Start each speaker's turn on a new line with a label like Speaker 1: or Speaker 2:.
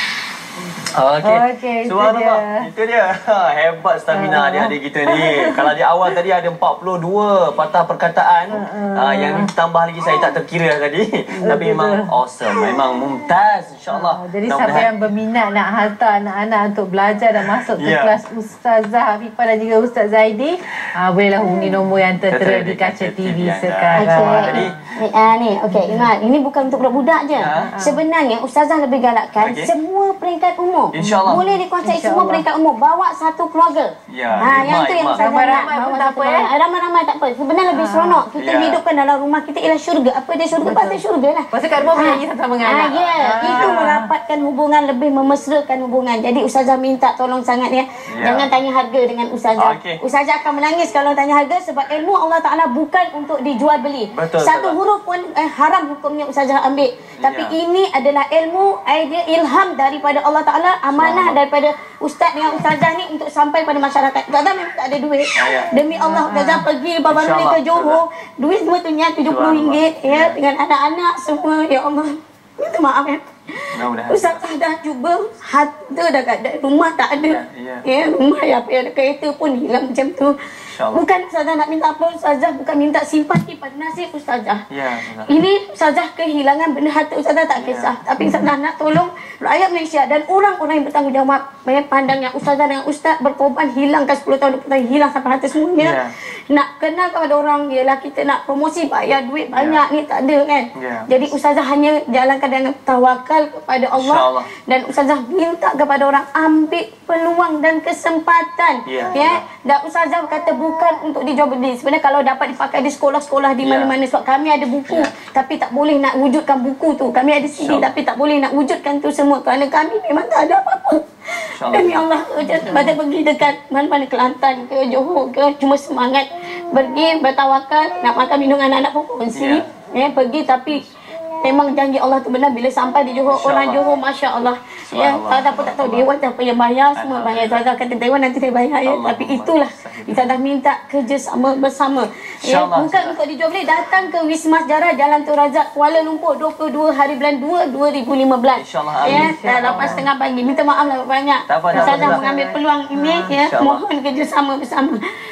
Speaker 1: Okey.
Speaker 2: Itu
Speaker 1: Subhanallah.
Speaker 2: dia.
Speaker 1: Itu dia. Ha, Hebat stamina adik-adik kita ni. Kalau di awal tadi ada 42 patah perkataan. Uh, yang ditambah lagi saya tak terkira tadi. Tapi memang awesome. Memang mumtaz insya-Allah.
Speaker 2: Ah, Jadi siapa yang berminat nak hantar anak-anak untuk belajar dan masuk ke
Speaker 1: Ya.
Speaker 2: kelas Ustazah Hafifah dan juga Ustaz Zaidi, ah, bolehlah hubungi nombor yang tertera di kaca TV sekarang.
Speaker 3: Okey.
Speaker 1: Jadi-
Speaker 3: ah, ni, okey, ingat ini bukan untuk budak-budak je.
Speaker 1: Ya.
Speaker 3: Sebenarnya ustazah lebih galakkan
Speaker 1: Okey.
Speaker 3: semua peringkat umur.
Speaker 1: InsyaAllah.
Speaker 3: Boleh dikuasai
Speaker 2: InsyaAllah.
Speaker 3: semua peringkat umur. Bawa satu keluarga.
Speaker 1: Ya,
Speaker 3: ha,
Speaker 1: ikmat,
Speaker 3: yang tu yang ustazah nak.
Speaker 2: Ramai-ramai pun tak
Speaker 3: satu
Speaker 2: apa, eh?
Speaker 3: Ramai-ramai tak apa. Sebenarnya lebih seronok. Kita
Speaker 1: Ya.
Speaker 3: hidupkan dalam rumah kita ialah syurga. Apa dia syurga? Pasal syurga lah.
Speaker 2: Pasal kat rumah menyanyi sama-sama dengan
Speaker 3: Ah,
Speaker 2: anak.
Speaker 3: ya,
Speaker 2: Ah.
Speaker 3: itu merapatkan hubungan lebih memesrakan hubungan. Jadi ustazah minta tolong sangat ya.
Speaker 1: Ya.
Speaker 3: Jangan tanya harga dengan ustazah.
Speaker 1: Okey.
Speaker 3: Ustazah akan menangis kalau tanya harga sebab ilmu Allah Taala bukan untuk dijual beli.
Speaker 1: Betul,
Speaker 3: Satu
Speaker 1: Ustazah.
Speaker 3: huruf pun eh, haram hukumnya ustazah ambil. Tapi
Speaker 1: Ya.
Speaker 3: ini adalah ilmu, idea, ilham daripada Allah Taala, amanah daripada ustaz dengan ustazah ni untuk sampai pada masyarakat. Ustazah memang tak ada duit.
Speaker 1: Ah, ya.
Speaker 3: Demi Allah ustazah pergi baru ni ke Johor, duit semua tu ringgit RM70 ya dengan anak-anak semua ya Allah. Minta maaf ya. Ustaz dah cuba harta dah tak ada, rumah tak ada.
Speaker 1: Ya,
Speaker 3: Ya, rumah ya, ya kereta pun hilang macam tu. Bukan Ustazah nak minta apa, Ustazah bukan minta simpati pada nasib Ustazah.
Speaker 1: Ya.
Speaker 3: Ini Ustazah kehilangan benda harta Ustazah tak kisah. Tapi Ustazah nak tolong rakyat Malaysia dan orang-orang yang bertanggungjawab. Banyak pandang yang Ustazah dengan Ustaz berkorban hilangkan 10 tahun, 20 tahun, hilang sampai harta semuanya.
Speaker 1: Ya.
Speaker 3: Nak kenal kepada orang, ialah kita nak promosi bayar duit banyak ni tak ada kan.
Speaker 1: Ya.
Speaker 3: Jadi Ustazah hanya jalankan dengan tawakal kepada Allah.
Speaker 1: InsyaAllah.
Speaker 3: Dan Ustazah minta kepada orang ambil peluang dan kesempatan.
Speaker 1: Ya.
Speaker 3: ya. Dan Ustazah kata bukan untuk dijual beli. Sebenarnya kalau dapat dipakai di sekolah-sekolah di
Speaker 1: Ya.
Speaker 3: mana-mana sebab kami ada buku tapi tak boleh nak wujudkan buku tu. Kami ada CD tapi tak boleh nak wujudkan tu semua kerana kami memang tak ada apa-apa. Demi Allah kerja pada pergi dekat mana-mana Kelantan ke Johor ke cuma semangat pergi bertawakal nak makan minum anak-anak pun kongsi. Ya. pergi tapi Memang janji Allah tu benar. Bila sampai di Johor
Speaker 1: InsyaAllah.
Speaker 3: orang Johor Masya Allah ya
Speaker 1: Subhanallah.
Speaker 3: tak tak tahu dewan siapa yang bayar semua bayar. Zaza kata dewan nanti saya bayar ya?
Speaker 1: Allah
Speaker 3: tapi itulah. kita dah minta kerjasama bersama. Ya
Speaker 1: InsyaAllah,
Speaker 3: bukan untuk dijual beli datang ke Wisma Sejarah Jalan Tun Razak Kuala Lumpur 22 hari bulan 2 2015
Speaker 1: InsyaAllah,
Speaker 3: ya dah lepas setengah pagi. Minta maaf lah banyak. Ustazah
Speaker 1: Ustazah.
Speaker 3: mengambil peluang ini ya. Mohon kerjasama bersama.